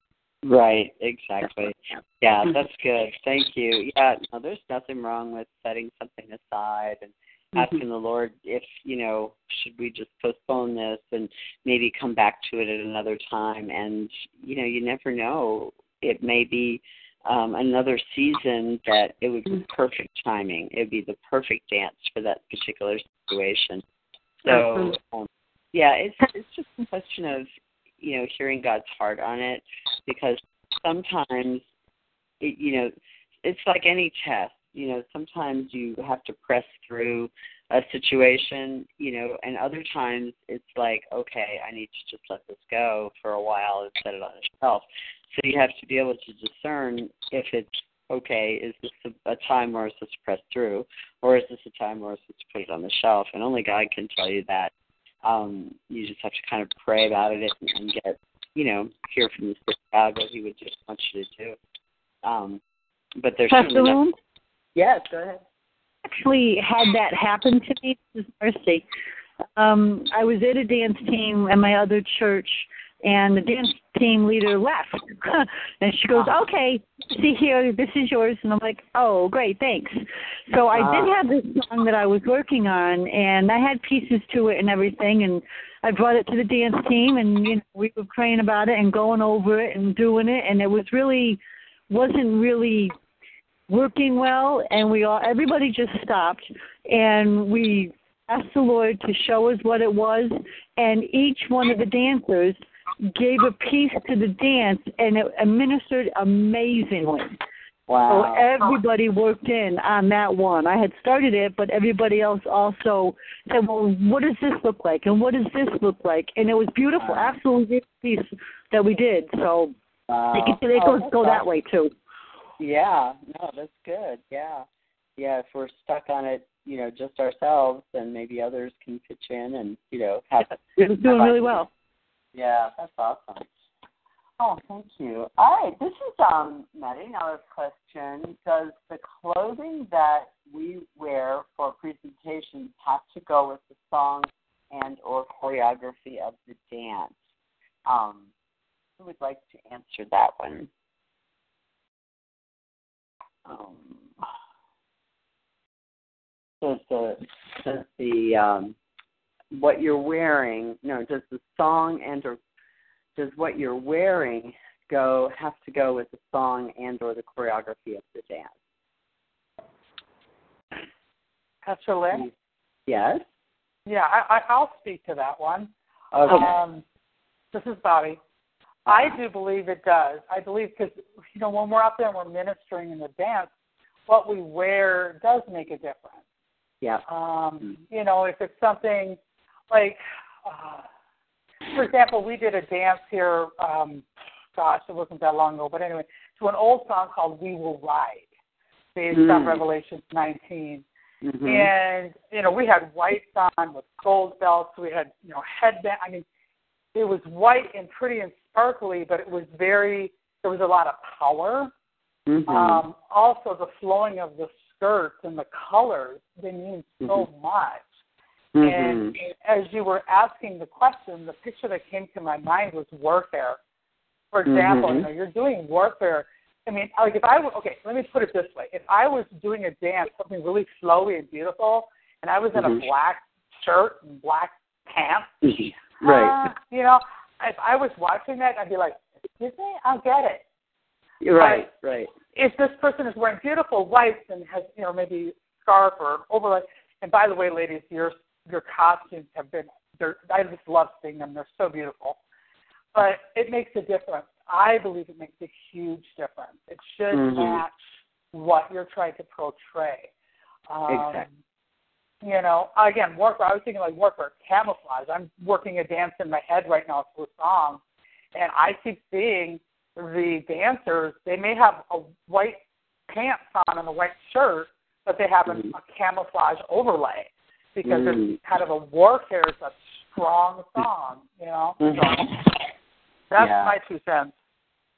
Right, exactly. Yeah, that's good. Thank you. Yeah, no, there's nothing wrong with setting something aside and asking mm-hmm. the Lord if, you know, should we just postpone this and maybe come back to it at another time and you know, you never know. It may be um, another season that it would be perfect timing. It would be the perfect dance for that particular situation. So, um, yeah, it's it's just a question of you know hearing God's heart on it because sometimes it, you know it's like any test. You know, sometimes you have to press through a situation, you know, and other times it's like, okay, I need to just let this go for a while and set it on a shelf. So you have to be able to discern if it's okay, is this a, a time where it's supposed pressed through, or is this a time where it's supposed to put it on the shelf? And only God can tell you that. Um, you just have to kind of pray about it and, and get you know, hear from the Spirit of God what He would just want you to do. Um, but there's Pastor certainly Lynn? not- Yes, go ahead. actually had that happen to me. This is Mercy. Um, I was at a dance team at my other church, and the dance team leader left. and she goes, "Okay, see here, this is yours." And I'm like, "Oh, great, thanks." So I did have this song that I was working on, and I had pieces to it and everything, and I brought it to the dance team, and you know, we were praying about it and going over it and doing it, and it was really wasn't really working well and we all everybody just stopped and we asked the lord to show us what it was and each one of the dancers gave a piece to the dance and it administered amazingly. Wow. so everybody worked in on that one. I had started it but everybody else also said well what does this look like? And what does this look like? And it was beautiful absolutely beautiful piece that we did. So wow. they could they Oh, that's go that way too. Yeah, no, that's good. Yeah. Yeah, if we're stuck on it, you know, just ourselves, then maybe others can pitch in and, you know, have it was doing really well Yeah, that's awesome. Oh, thank you. All right, this is um Maddie. Now, this question: Does the clothing that we wear for presentations have to go with the song and or choreography of the dance? Um, who would like to answer that one? Um, does the does the um, what you're wearing no does the song and or does what you're wearing go have to go with the song and or the choreography of the dance Pastor Lynn? yes Yeah, I, I, I'll speak to that one. okay Um, this is Bobby. I do believe it does. I believe because you know when we're out there and we're ministering in the dance, what we wear does make a difference. yeah Um, you know, if it's something like, uh, for example, we did a dance here. Um, gosh, it wasn't that long ago, but anyway, to an old song called "We Will Ride," based on Mm. Revelation 19. hmm And you know, we had whites on with gold belts. We had you know headband. I mean, it was white and pretty and sparkly, but it was very. There was a lot of power. hmm Um, also, the flowing of the skirts and the colors they mean so much. Hmm And as you were asking the question, the picture that came to my mind was warfare. For example, Mhm. you know, you're doing warfare. I mean, like if I were okay, let me put it this way: if I was doing a dance, something really flowy and beautiful, and I was in Mhm. a black shirt and black pants, right uh, you know, if I was watching that, I'd be like, "Excuse me, I'll get it." right right if this person is wearing beautiful whites and has you know maybe scarf or overlay and by the way ladies your your costumes have been they're i just love seeing them. They're so beautiful. But it makes a difference. I believe it makes a huge difference. It should Mhm. match what you're trying to portray. Um, Exactly. you know again work i was thinking like work for camouflage. I'm working a dance in my head right now to a song and i keep seeing the dancers, they may have a white pants on and a white shirt, but they have Mhm. a, a camouflage overlay because Mm. it's kind of a warfare. It's a strong song, you know. Mhm. So that's Yeah. my two cents.